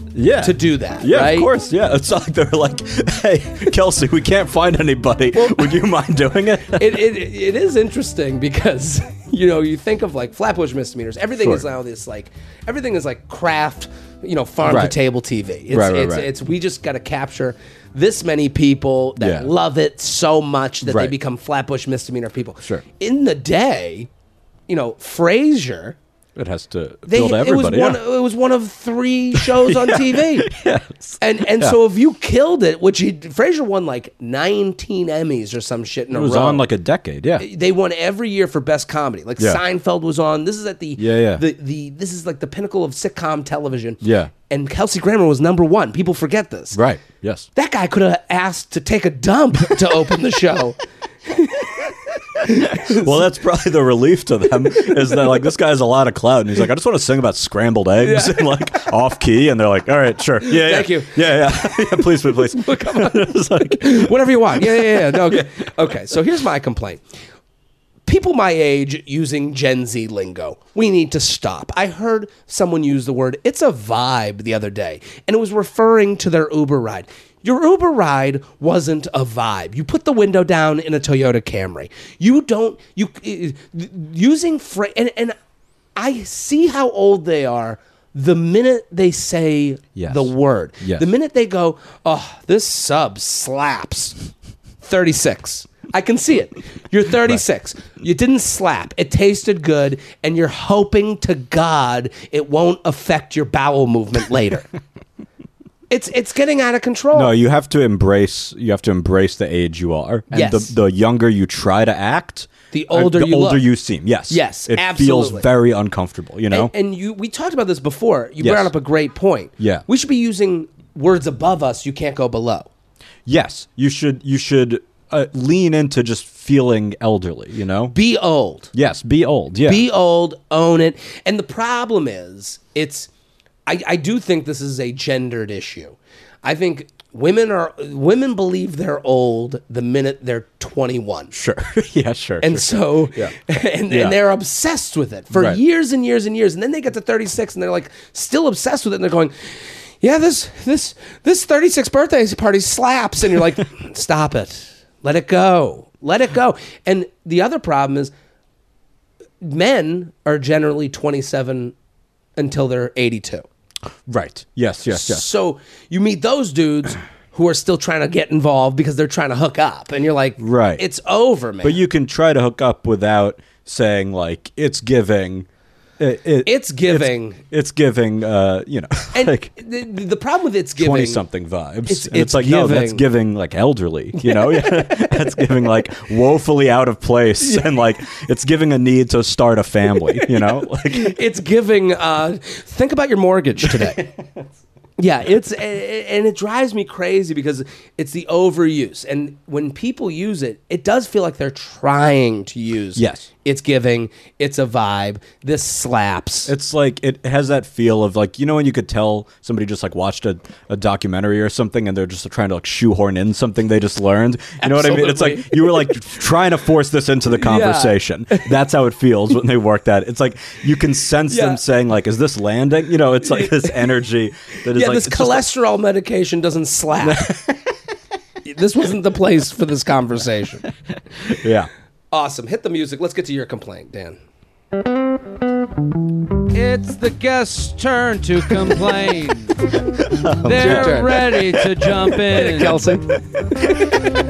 Yeah. to do that. Yeah, right? of course. Yeah, it's like they're like, "Hey, Kelsey, we can't find anybody. Would you mind doing it?" It, it, it is interesting because you know you think of like Flatbush misdemeanors. Everything is now this like everything is like craft, you know, farm to table TV. It's, Right, right, it's, right. it's we just got to capture this many people that Yeah. love it so much that they become Flatbush misdemeanor people. Sure. In the day, you know, Frasier. It has to They, to it was everybody. one. It was one of three shows on TV. Yes. And and Yeah. so if you killed it, which he Frasier won like 19 Emmys or some shit in It a was row. on like a decade. Yeah. they won every year for best comedy. Like Yeah. Seinfeld was on. This is at the Yeah, yeah. The, the this is like the pinnacle of sitcom television. Yeah. And Kelsey Grammer was number one. People forget this. Right. Yes. That guy could have asked to take a dump to open the show. Well, that's probably the relief to them is that like this guy has a lot of clout, and he's like, I just want to sing about scrambled eggs and like off key, and they're like, All right, sure, yeah, Thank yeah. you. yeah, yeah, yeah. Please, please, please. Like, Whatever you want. Yeah, yeah, yeah. No, okay. okay. So here's my complaint. People my age using Gen Z lingo. We need to stop. I heard someone use the word it's a vibe the other day, and it was referring to their Uber ride. Your Uber ride wasn't a vibe. You put the window down in a Toyota Camry. You don't you using fra- and and I see how old they are the minute they say Yes. the word. Yes. The minute they go, "Oh, this sub slaps." 36. I can see it. You're 36. You didn't slap. It tasted good, and you're hoping to God it won't affect your bowel movement later. it's it's getting out of control. no, you have to embrace. You have to embrace the age you are, and Yes. the the younger you try to act, The uh, older the you older look. you seem. Yes, Yes, it absolutely. feels very uncomfortable. You know, and, and you we talked about this before. You Yes. brought up a great point. Yeah. We should be using words above us. You can't go below. Yes, you should. You should uh, lean into just feeling elderly. You know. Be old. yes, be old. Yeah. Be old, own it. And the problem is, it's. I, I do think this is a gendered issue. I think women are women believe they're old the minute they're 21. sure. yeah. Sure. And sure. so, Yeah. and, Yeah. and they're obsessed with it for Right. years and years and years. And then they get to 36 and they're like still obsessed with it. And they're going, yeah, this, this, this 36 birthday party slaps. And you're like, stop it. Let it go. Let it go. And the other problem is men are generally 27 until they're 82. right. Yes. Yes. Yes. So you meet those dudes who are still trying to get involved because they're trying to hook up. And you're like, Right. it's over, man. But you can try to hook up without saying like it's giving. It, it- It's giving. It's, giving. Uh, you know, And like the, the problem with it's giving twenty something vibes. It's- and it's, it's like no, that's giving- giving like elderly. You know, that's giving like woefully out of place, and like it's giving a need to start a family. You know, like it's giving. Uh, think about your mortgage today. Yeah, it's and it drives me crazy because it's the overuse, and when people use it, it does feel like they're trying to use. Yes. it's giving. It's a vibe. This slaps. It's like it has that feel of like you know when you could tell somebody just like watched a, a documentary or something and they're just trying to like shoehorn in something they just learned. You know what I mean? It's like you were like trying to force this into the conversation. That's how it feels when they work that. It's like you can sense Yeah. them saying like, "Is this landing?" You know, it's like this energy that is yeah, like this just like- cholesterol medication doesn't slap. this wasn't the place for this conversation. yeah. Awesome. Hit the music. Let's get to your complaint, Dan. It's the guest's turn to complain. They're ready to jump in. Kelsey. They've